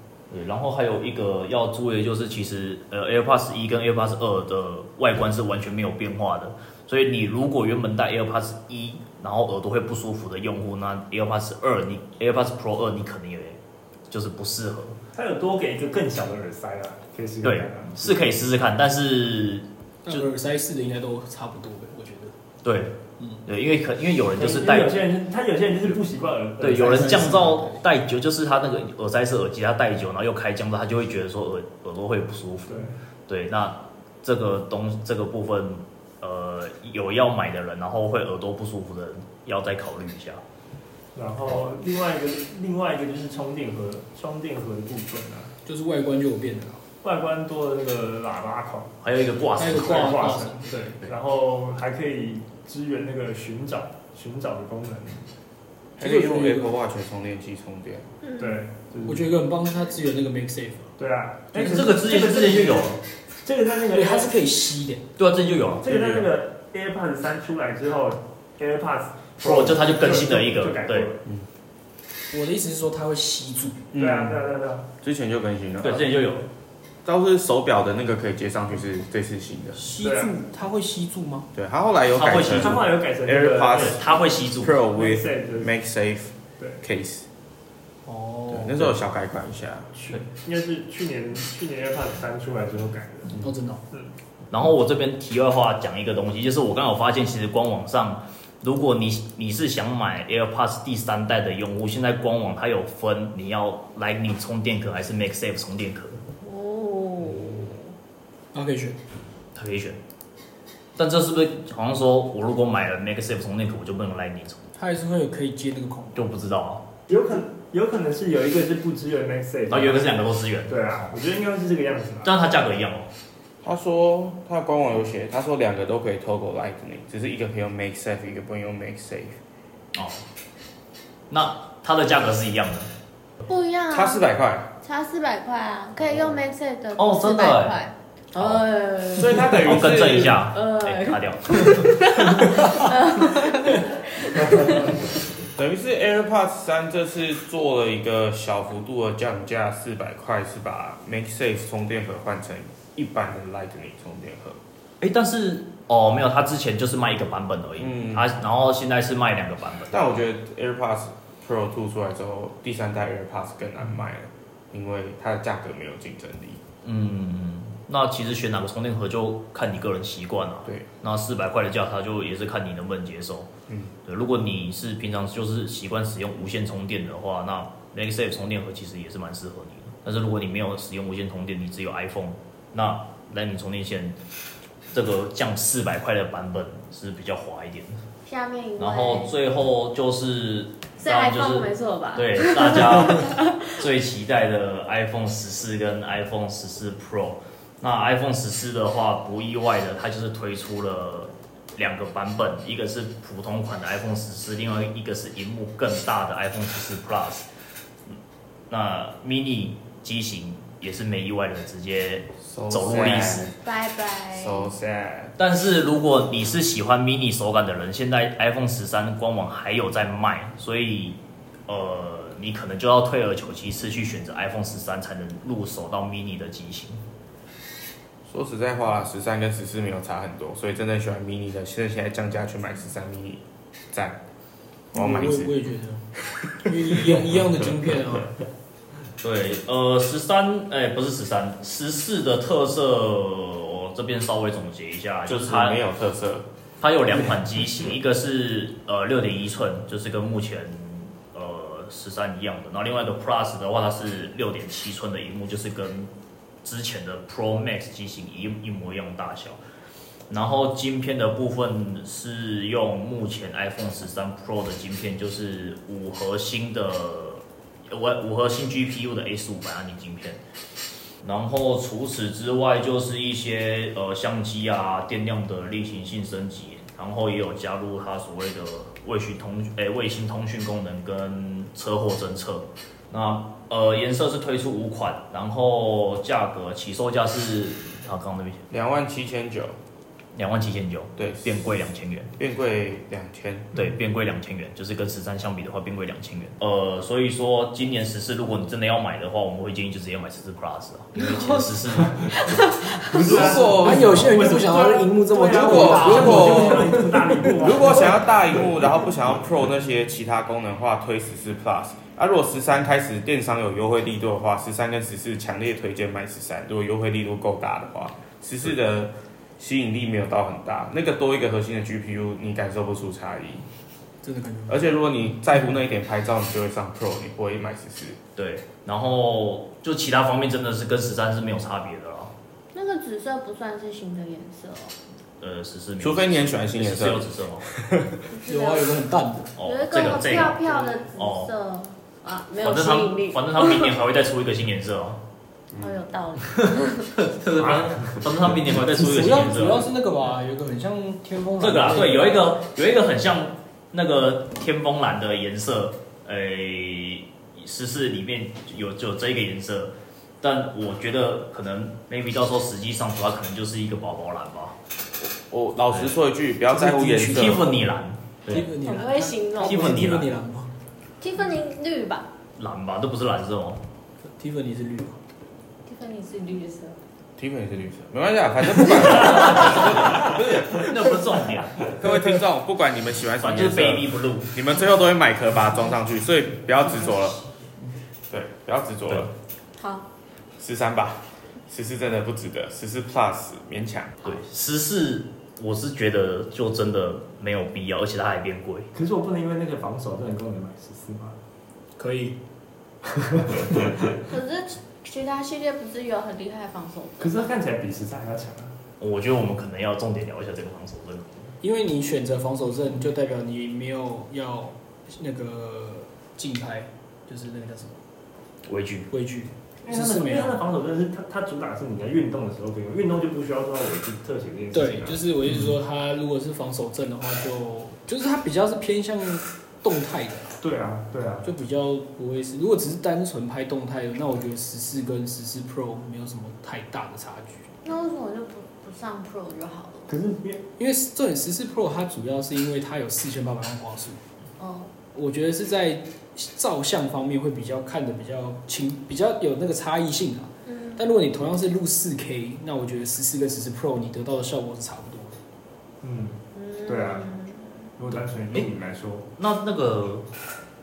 对，然后还有一个要注意的就是，其实呃 AirPods 一跟 AirPods 二的外观是完全没有变化的，所以你如果原本戴 AirPods 一，然后耳朵会不舒服的用户，那 AirPods 二你 AirPods Pro 二你可能也就是不适合。他有多给一个更小的耳塞啊，可以试试看对啊，是可以试试看，但是但耳塞式的应该都差不多呗，我觉得。对嗯，对，因为可因为有人就是因为戴有些人他有些人就是不习惯耳，对，耳塞有人降噪对戴久，就是他那个耳塞式耳机，他戴久，然后又开降噪，他就会觉得说耳耳朵会不舒服。对，对，那这个东这个部分，呃，有要买的人，然后会耳朵不舒服的人，要再考虑一下。然后另外一个另外一个就是充电盒充电盒的部分啊，就是外观就有变的啦，外观多了那个喇叭孔，还有一个挂还绳有，个挂挂挂绳绳，对，然后还可以支援那个寻找寻找的功能，还可以用 Apple Watch 充电器充电，嗯，对，就是、我觉得一个很棒是它支援那个 MagSafe，啊对啊，哎，可是这个之前这个之前就有了，这个在那对，个它是可以吸的，对啊，之前就有了。这个在那个 AirPods 三出来之后，AirPods Pro 哦就它就更新了一个就改过了，我的意思是说它会吸住，嗯对啊对啊对啊对啊，之前就更新了。对，之前就有了。倒是手表的那个可以接上去是这次新的，吸对啊住它会吸住吗？对，它后来有改它他成后来有改成那个 AirPods 对，它会吸住。 Pro with Headset 的 MagSafe 对 case，对哦，，那时候有小改款一下。去应该是去年去年 AirPods 三出来之后改的，哦，真的哦，然后我这边题外话讲一个东西，就是我刚好发现，其实官网上，如果你你是想买 AirPods 第三代的用户，现在官网它有分你要 Lightning 充电壳还是 MagSafe 充电壳，哦，它可以选。它可以选。但这是不是好像说我如果买了 MagSafe 充电壳，我就不能 Lightning 充？它还是会有可以接那个孔，就不知道啊。有可能有可能是有一个是不支援 MagSafe，然哦后有一个是两个都支援，对啊，我觉得应该是这个样子吧。但是它价格一样哦。他说他的官网有写，他说两个都可以透过 Lightning，只是一个可以用 MagSafe，一个不能用 MagSafe。哦，那它的价格是一样的。不一样啊，差四百块，差四百块啊，可以用 Maxit 的哦四真的百欸块。呃，所以它等于是我哦更正一，下，呃哎、卡掉。等于是 AirPods 三这次做了一个小幅度的降价，四百块是把 MagSafe 充电盒换成一般的 Lightning 充电盒。哎、但是哦，没有，它之前就是卖一个版本而已，嗯它然后现在是卖两个版本。但我觉得 AirPods Pro 2出来之后，第三代 AirPods 更难卖了，因为它的价格没有竞争力。嗯，那其实选哪个充电盒就看你个人习惯了。对，那四百块的价，它就也是看你能不能接受。嗯，对，如果你是平常就是习惯使用无线充电的话，那 MagSafe 充电盒其实也是蛮适合你的。但是如果你没有使用无线充电，你只有 iPhone，那 Lightning 充电线这个降四百块的版本是比较滑一点的。下面一位，然后最后就是是当然就 iPhone 是没错吧？，对大家最期待的 iPhone 十四跟 iPhone 十四 Pro。那 iPhone 十四的话，不意外的，它就是推出了两个版本，一个是普通款的 iPhone 十四，另外一个是荧幕更大的 iPhone 十四 Plus。那嗯 mini 机型也是没意外的，直接 So 走入历史。拜拜。 So sad。但是如果你是喜欢 mini 手感的人，现在 iPhone 十三官网还有在卖，所以呃，你可能就要退而求其次去选择 iPhone 十三才能入手到 mini 的机型。说实在话，十三跟十四没有差很多，所以真正喜欢 mini 的，现在现在降价去买十三 mini，赞！我要买一也我只。也觉得，因为一样一样的晶片啊，对，呃，十三，哎，不是十三，十四的特色，我这边稍微总结一下，就就是是它没有特色，它有两款机型，一个是呃六点一寸，就是跟目前呃十三一样的，然后另外一个 Plus 的话，它是六点七寸的荧幕，就是跟之前的 Pro Max 机型一一模一样大小。然后晶片的部分是用目前 iPhone 十三 Pro 的晶片，就是五核心的五五核心 GPU 的 A 四五百纳米晶片。然后除此之外，就是一些呃相机啊、电量的例行性升级，然后也有加入它所谓的卫星通诶卫星通讯功能跟车祸侦测。那呃颜色是推出五款，然后价格起售价是啊刚刚那边写两万七千九，两万七千九，对，变贵两千元。变贵两千，对，变贵两千元，就是跟十三相比的话，变贵两千元。呃，所以说今年十四，如果你真的要买的话，我们会建议就直接买十四 Plus 啊，因为前十四不是啊果有些人就不想要荧幕这么对啊如果如果大像你这么大礼物啊 如果想要大荧幕，然后不想要 Pro 那些其他功能的话，推十四 Plus。啊，如果十三开始电商有优惠力度的话，十三跟十四强烈推荐买十三。如果优惠力度够大的话，十四的吸引力没有到很大，那个多一个核心的 GPU，你感受不出差异。真的感觉而且如果你在乎那一点拍照，你就会上 Pro，你不会买十四。对，然后就其他方面真的是跟十三是没有差别的啦。那个紫色不算是新的颜色哦，呃，十四，除非你很喜欢新颜色有紫色吗？有啊，有个很淡的，哦有一，这个个很这漂个，漂的紫色啊，没反有正吸他引力，反正他明年还会再出一个新颜 色哦，啊哦，有道理。反正他明年还会再出一个主新要颜色主要哦。是那个吧，有一个很像天风蓝这个啊，的对，有一个有一个很像那个天风蓝的颜色，诶、十四里面有就有这一个颜色，但我觉得可能 maybe 到时候实际上它可能就是一个宝宝蓝吧我老实说一句，不要在乎颜色。 ，Tiffany 蓝，对基本你我不蓝，会形容基基本本你你蓝蓝吗？蒂芬尼绿吧，蓝吧，这不是蓝色哦。蒂芬尼是绿吗？蒂芬尼是绿色。 Tiffany 是绿色，没关系啊，反正不管 那不是重点，啊各位听众，不管你们喜欢什么反正颜就是色， baby blue。你们最后都会买壳把它装上去，所以不要执着了。对，不要执着了。好，十三吧，十四真的不值得，十四 Plus 勉强。对，十四我是觉得就真的没有必要，而且它还变贵。可是我不能因为那个防守这种功能买十四吗？可以，可是其他系列不是有很厉害的防守可是它看起来比十三还要强啊！我觉得我们可能要重点聊一下这个防守阵容。因为你选择防守阵，就代表你没有要那个竞拍，就是那个叫什么微距，规矩，因为十它的四因没为它的有。防守真的是它它主打是你在运动的时候可以用，运动就不需要做到我去特写这件事情、啊。对，就是我一直说，他如果是防守阵的话就就是他比较是偏向动态的。对啊，对啊，就比较不会是，如果只是单纯拍动态的，那我觉得十四跟十四 Pro 没有什么太大的差距。那为什么就不不上 Pro 就好了？可是因为因为重点十四 Pro 它主要是因为它有四千八百万画素，哦，我觉得是在照相方面会比较看的比较清，比较有那个差异性啊。嗯，但如果你同样是录四 K，那我觉得十四跟十四 Pro 你得到的效果是差不多的。嗯，嗯对啊如果单纯以你来说，那那个